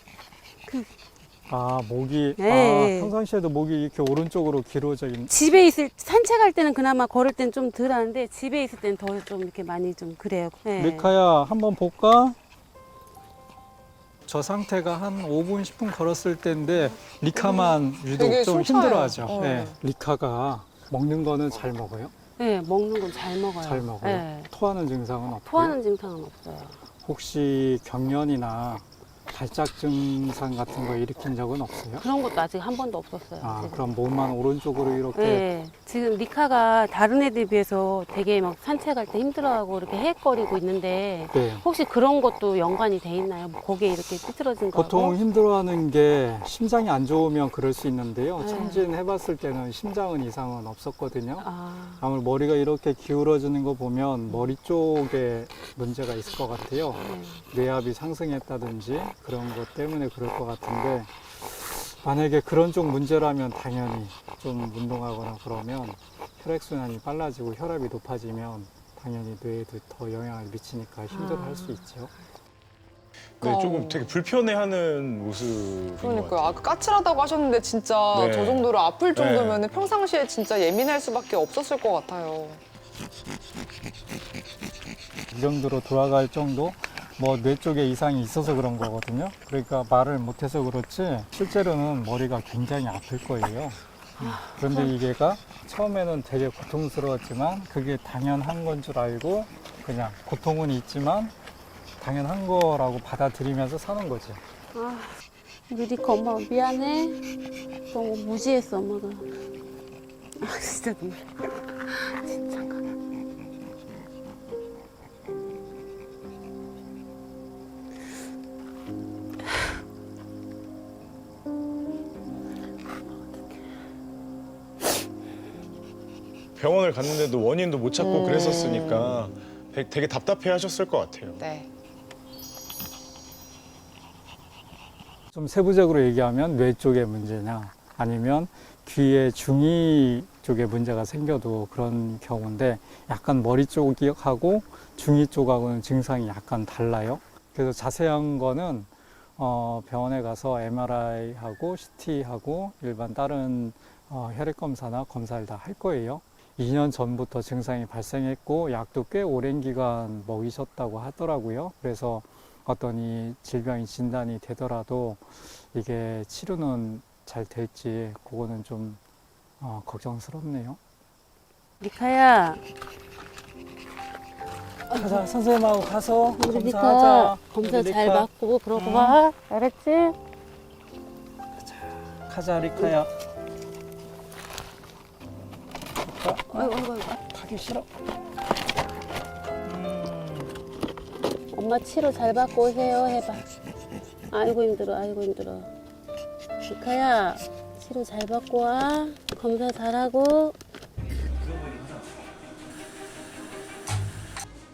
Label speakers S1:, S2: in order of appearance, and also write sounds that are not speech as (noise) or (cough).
S1: 아, 목이,
S2: 네.
S1: 아, 평상시에도 목이 이렇게 오른쪽으로 길어져 있는.
S2: 집에 있을, 산책할 때는 그나마 걸을 땐좀덜 하는데, 집에 있을 땐더좀 이렇게 많이 좀 그래요. 네.
S1: 리카야, 한번 볼까? 저 상태가 한 5분, 10분 걸었을 때인데, 리카만 유독
S3: 되게 좀숨 차요.
S1: 힘들어하죠.
S3: 어.
S1: 네. 리카가 먹는 거는 잘 먹어요?
S2: 네, 먹는 건 잘 먹어요.
S1: 잘 먹어요.
S2: 네.
S1: 토하는 증상은 없고요.
S2: 토하는 증상은 없어요.
S1: 혹시 경련이나 발작 증상 같은 거 일으킨 적은 없어요?
S2: 그런 것도 아직 한 번도 없었어요.
S1: 아,
S2: 지금.
S1: 그럼 몸만 오른쪽으로 이렇게
S2: 네. 지금 리카가 다른 애들 비해서 되게 막 산책할 때 힘들어하고 이렇게 헤헷거리고 있는데
S1: 네.
S2: 혹시 그런 것도 연관이 돼 있나요? 뭐 거기에 이렇게 삐뚤어진 거
S1: 보통 힘들어하는 게 심장이 안 좋으면 그럴 수 있는데요.
S2: 네.
S1: 참진해봤을 때는 심장은 이상은 없었거든요.
S2: 아,
S1: 아무래도 머리가 이렇게 기울어지는 거 보면 머리 쪽에 문제가 있을 것 같아요.
S2: 네.
S1: 뇌압이 상승했다든지 그런 것 때문에 그럴 것 같은데 만약에 그런 쪽 문제라면 당연히 좀 운동하거나 그러면 혈액순환이 빨라지고 혈압이 높아지면 당연히 뇌에도 더 영향을 미치니까 힘들어할 수 있죠.
S4: 네,
S3: 어.
S4: 조금 되게 불편해하는 모습인 것
S3: 그러니까요.
S4: 같아요.
S3: 아까 까칠하다고 하셨는데 진짜
S4: 네.
S3: 저 정도로 아플 정도면 평상시에 진짜 예민할 수밖에 없었을 것 같아요.
S1: 이 정도로 돌아갈 정도 뭐 뇌 쪽에 이상이 있어서 그런 거거든요. 그러니까 말을 못해서 그렇지 실제로는 머리가 굉장히 아플 거예요. 음, 그런데 이게가 처음에는 되게 고통스러웠지만 그게 당연한 건 줄 알고 그냥 고통은 있지만 당연한 거라고 받아들이면서 사는 거지.
S2: 아, 우리 리카 엄마 미안해. 너무 무지했어 엄마가. 아 진짜 눈물. (laughs) 진짜.
S4: 병원을 갔는데도 원인도 못 찾고
S3: 음.
S4: 그랬었으니까 되게, 되게 답답해 하셨을 것 같아요.
S3: 네.
S1: 좀 세부적으로 얘기하면 뇌 쪽의 문제냐 아니면 귀의 중위 쪽에 문제가 생겨도 그런 경우인데 약간 머리 쪽하고 중위 쪽하고는 증상이 약간 달라요. 그래서 자세한 거는 어, 병원에 가서 MRI하고 CT하고 일반 다른 어, 혈액 검사나 검사를 다 할 거예요. 2년 전부터 증상이 발생했고 약도 꽤 오랜 기간 먹이셨다고 하더라고요. 그래서 어떤 이 질병이 진단이 되더라도 이게 치료는 잘 될지 그거는 좀 어, 걱정스럽네요.
S2: 리카야,
S1: 가자 선생님하고 가서
S2: 우리 리카
S1: 검사하자.
S2: 검사
S1: 우리
S2: 잘
S1: 리카.
S2: 받고 그러고
S1: 응.
S2: 와. 알았지?
S1: 가자 리카야.
S2: 아이고 아이고 아이고.
S1: 가기 싫어.
S2: 엄마 치료 잘 받고 오세요 해봐. 아이고 힘들어, 아이고 힘들어. 리카야, 치료 잘 받고 와. 검사 잘하고.